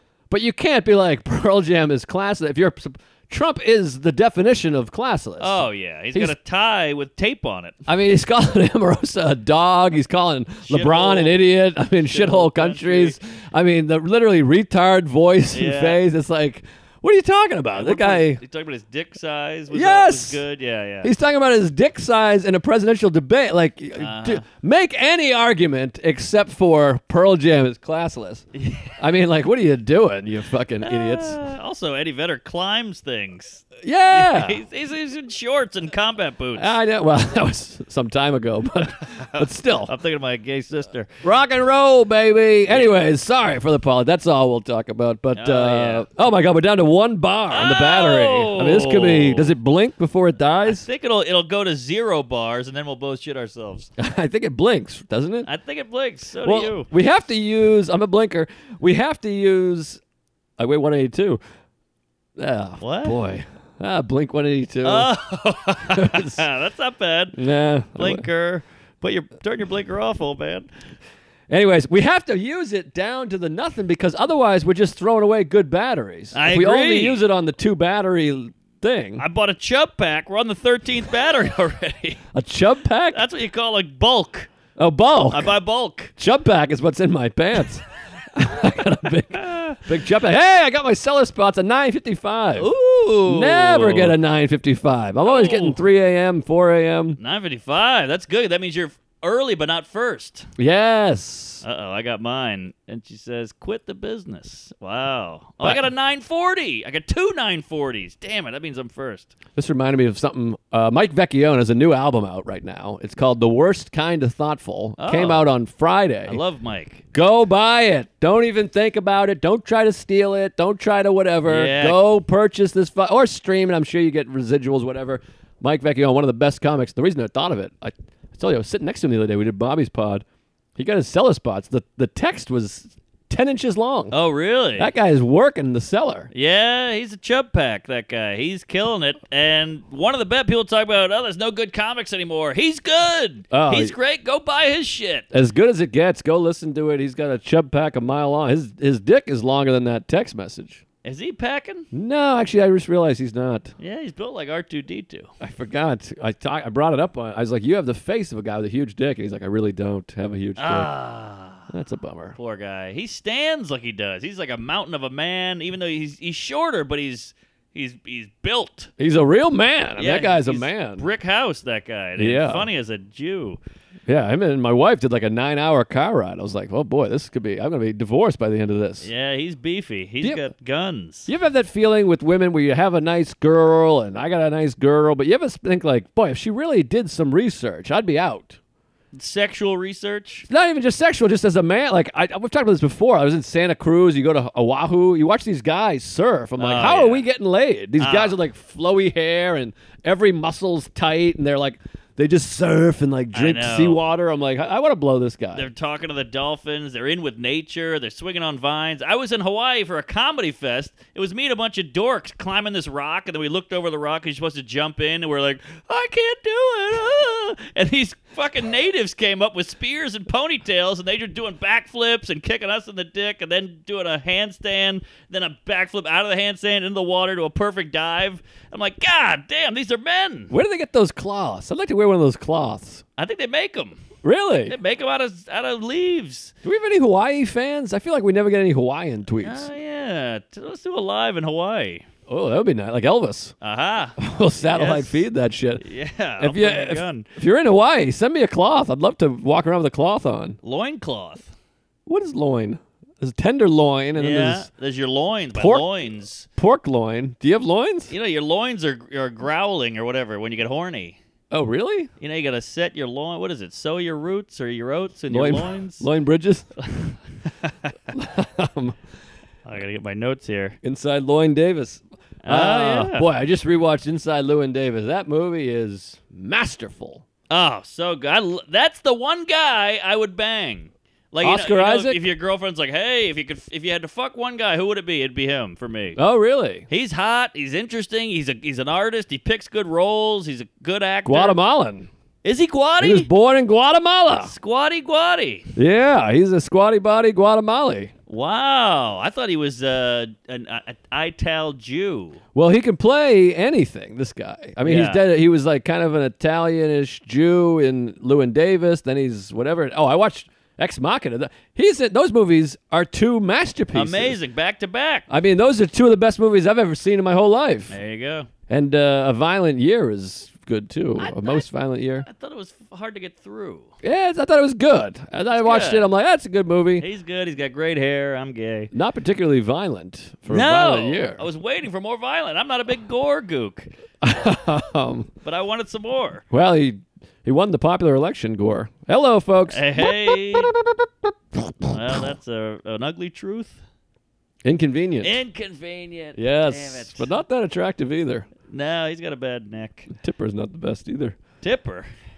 but you can't be like Pearl Jam is classless. If you're Trump is the definition of classless. Oh, yeah. he's He's- got a tie with tape on it. I mean, he's calling Amorosa a dog. He's calling LeBron an Shithole. idiot. I mean, shithole Shithole country. countries. I mean, the literally retard voice Yeah. and face. It's like, what are you talking about? That What was- guy. You talking about his dick size? Was Yes! That, was good. Yeah, yeah. He's talking about his dick size in a presidential debate. Like, Uh-huh. d- make any argument except for Pearl Jam is classless. I mean, like, what are you doing, you fucking idiots? Uh, also, Eddie Vedder climbs things. Yeah. Ah. he's, he's, he's in shorts and combat boots. I know. Well, that was some time ago, but but still. I'm thinking of my gay sister. Rock and roll, baby. Anyways, sorry for the pause. That's all we'll talk about. But Oh, oh, yeah. uh, oh my god, we're down to one bar on the battery. I mean, this could be. Oh. Does it blink before it I dies? think it'll it'll go to zero bars, and then we'll both shit ourselves. I think it blinks, doesn't it? I think it blinks. So well, do you. we have to use. I'm a blinker. We have to use. I weigh 182. Oh, What? Boy, ah, blink 182. Oh, that's not bad. nah, Blinker. Put your turn your blinker off, old man. Anyways, we have to use it down to the nothing because otherwise we're just throwing away good batteries. I if we only agree. use it on the two battery thing, I bought a chub pack. We're on the thirteenth battery already. a chub pack. That's what you call a bulk. Oh, bulk. I buy bulk. Jump pack is what's in my pants. I got a big, big jump pack. Hey, I got my seller spots at 9.55. Ooh. Never get a 9.55. I'm always Ooh. getting 3 a.m., 4 a.m. 955. That's good. That means you're early, but not first. Yes. Uh oh, I got mine. And she says, quit the business. Wow. Oh, I got a 940. I got two 940s. Damn it. That means I'm first. This reminded me of something. Uh, Mike Vecchione has a new album out right now. It's called The Worst Kind of Thoughtful. Came Oh. out on Friday. I love Mike. Go buy it. Don't even think about it. Don't try to steal it. Don't try to whatever. Yeah. Go purchase this fu- or stream it. I'm sure you get residuals, whatever. Mike Vecchione, one of the best comics. The reason I thought of it, I, I told you, I was sitting next to him the other day. We did Bobby's pod. He got his cellar spots. The the text was ten inches long. Oh, really? That guy is working the cellar. Yeah, he's a chub pack, that guy. He's killing it. And one of the best people talk about, oh, there's no good comics anymore. He's good. Oh, he's he- great. Go buy his shit. As good as it gets, go listen to it. He's got a chub pack a mile long. His his dick is longer than that text message. Is he packing? No, actually, I just realized he's not. Yeah, he's built like R2D2. I forgot. I talk, I brought it up. on- I was like, "You have the face of a guy with a huge dick," and he's like, "I really don't have a huge Ah. dick." That's a bummer. Poor guy. He stands like he does. He's like a mountain of a man, even though he's he's shorter, but he's he's he's built. He's a real man. I mean, that guy's a he's man. Brick house, that guy. dude. Yeah. Funny as a Jew. yeah, him and my wife did like a nine-hour car ride. I was like, "Oh boy, this could be. I'm gonna be divorced by the end of this." Yeah, he's beefy. He's Yeah. got guns. You ever have that feeling with women where you have a nice girl and I got a nice girl, but you ever think like, "Boy, if she really did some research, I'd be out." Sexual research. not even just sexual, just as a man. Like I, we've talked about this before. I was in Santa Cruz. You go to Oahu. You watch these guys surf. I'm like, Oh, how are yeah. Ah. we getting laid? These guys with like flowy hair and every muscle's tight, and they're like, they just surf and like drink know. seawater. I'm like, I, want to blow this guy. They're talking to the dolphins. They're in with nature. They're swinging on vines. I was in Hawaii for a comedy fest. It was me and a bunch of dorks climbing this rock, and then we looked over the rock. and You're supposed to jump in, and we're like, I can't do it. ah." And these fucking natives came up with spears and ponytails, and they were doing backflips and kicking us in the dick, and then doing a handstand, then a backflip out of the handstand into the water to a perfect dive. I'm like, God damn, these are men. Where do they get those cloths? I'd like to wear one of those cloths. I think they make them. Really? They make them out of out of leaves. Do we have any Hawaii fans? I feel like we never get any Hawaiian tweets. Oh yeah, T- let's do a live in Hawaii. oh, that would be nice. Like Elvis. Aha! We'll satellite Yes. feed that shit. Yeah. If, you, a if, gun. if you're in Hawaii, send me a cloth. I'd love to walk around with a cloth on. loincloth. What is loin? There's tenderloin and then Yeah, there's there's your loins. My Pork- loins. pork loin. Do you have loins? You know your loins are are growling or whatever when you get horny. Oh, really? You know you gotta set your loin. What is it? Sow your roots or your oats in your loins. loin bridges. um, I gotta get my notes here. Inside Loin Davis. Oh, Ah, yeah. Boy, I just rewatched Inside Lewin Davis. That movie is masterful. Oh, so good. I l- that's the one guy I would bang. Like you know- Oscar you know, Isaac? if your girlfriend's like, "Hey, if you could, if you had to fuck one guy, who would it be?" It'd be him for me. Oh, really? He's hot. He's interesting. He's a he's an artist. He picks good roles. He's a good actor. Guatemalan. Is he He was Guadi? born in Guatemala. Squatty Guadi. Yeah, he's a squatty body Guatemala. Wow. I thought he was uh, an uh, Ital Jew. Well, he can play anything. This guy. I mean, Yeah. he's dead. He was like kind of an Italianish Jew in Lewin Davis. Then he's whatever. Oh, I watched Ex Machina. Th- He's in, those movies are two masterpieces. Amazing. Back to back. I mean, those are two of the best movies I've ever seen in my whole life. There you go. And uh, A Violent Year is good too. A Most Violent Year. I thought it was f- hard to get through. Yeah, I thought it was good. As I watched good. it, I'm like, that's a good movie. He's good. He's got great hair. I'm gay. Not particularly violent for no. A Violent Year. I was waiting for more violent. I'm not a big gore gook, um, but I wanted some more. well, he he won the popular election. Gore. Hello, folks. Hey. well, that's a, an ugly truth. Inconvenient. Inconvenient. Damn Yes, it. but not that attractive either. No, he's got a bad neck. Tipper's not the best either. Tipper.